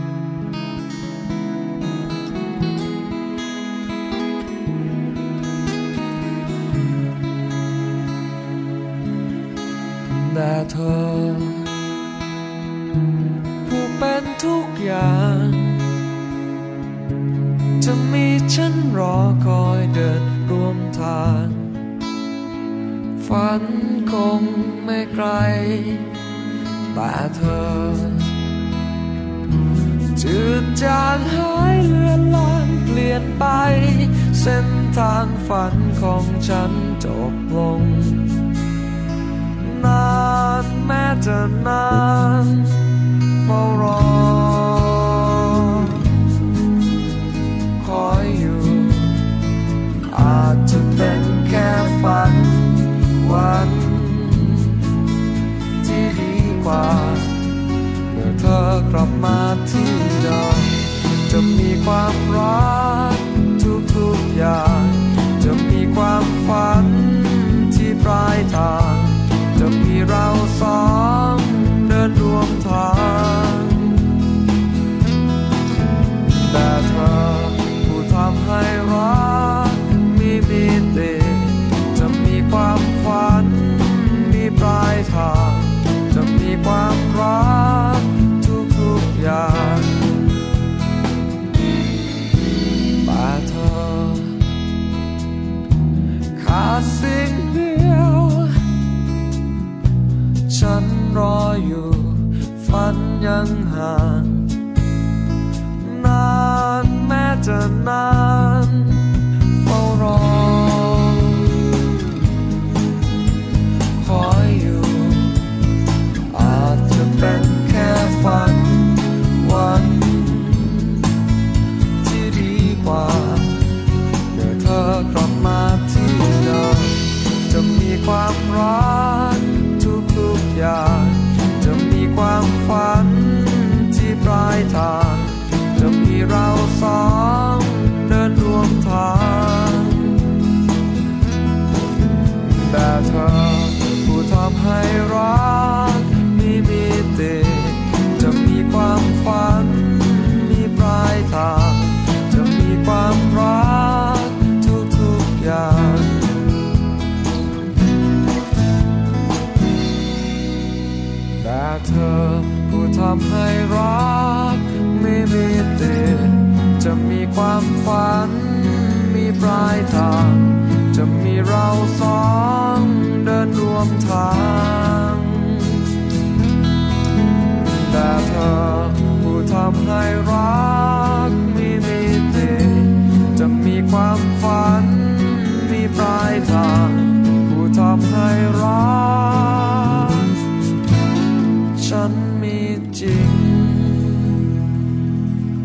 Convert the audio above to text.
แต่เธอ ผู้เป็นทุกอย่าง จะมีฉันรอคอยเดินร่วมทาง ฝันคงไม่ไกล แต่เธอ จืดจางหายเลือนลางเปลี่ยนไป เส้นทางฝันของฉันจบลง นานแม้จะนานเฝ้ารอ คอยอยู่ อาจจะเป็นแค่ฝัน วัน ที่ดีกว่า เมื่อเธอกลับมาที่เดิมจะมีความรักทุกๆอย่าง จะมีความฝันที่ปลายทาง จะมีเราสองเดินร่วมทาง แต่เธอผู้ทำให้รักมีมิติจะมีความฝัน มีปลายทาง จะมีความรักทุกๆอย่างแต่เธอ ขาดสิ่งเดียว ฉันรออยู่ ฝันยังห่าง นานแม้จะนานเฝ้ารอ คอยอยู่ อาจจะเป็นแค่ฝัน วัน ที่ดีกว่า เมื่อเธอกลับมาที่เดิมจะมีความรักทุกๆอย่าง จะมีความฝันที่ปลายทาง จะมีเราสองเดินร่วมทาง แต่เธอผู้ทำให้รักมีมิติจะมีความฝัน มีปลายทาง จะมีความรักทุกๆอย่าง แต่เธอผู้ทำให้รักไม่มีเดจะมีความฝัน มีปลายทาง จะมีเราสองเดินรวมทาง แต่เธอผู้ทำให้รักมีมิติจะมีความฝัน มีปลายทาง ผู้ทำให้รัก ฉันมีจริง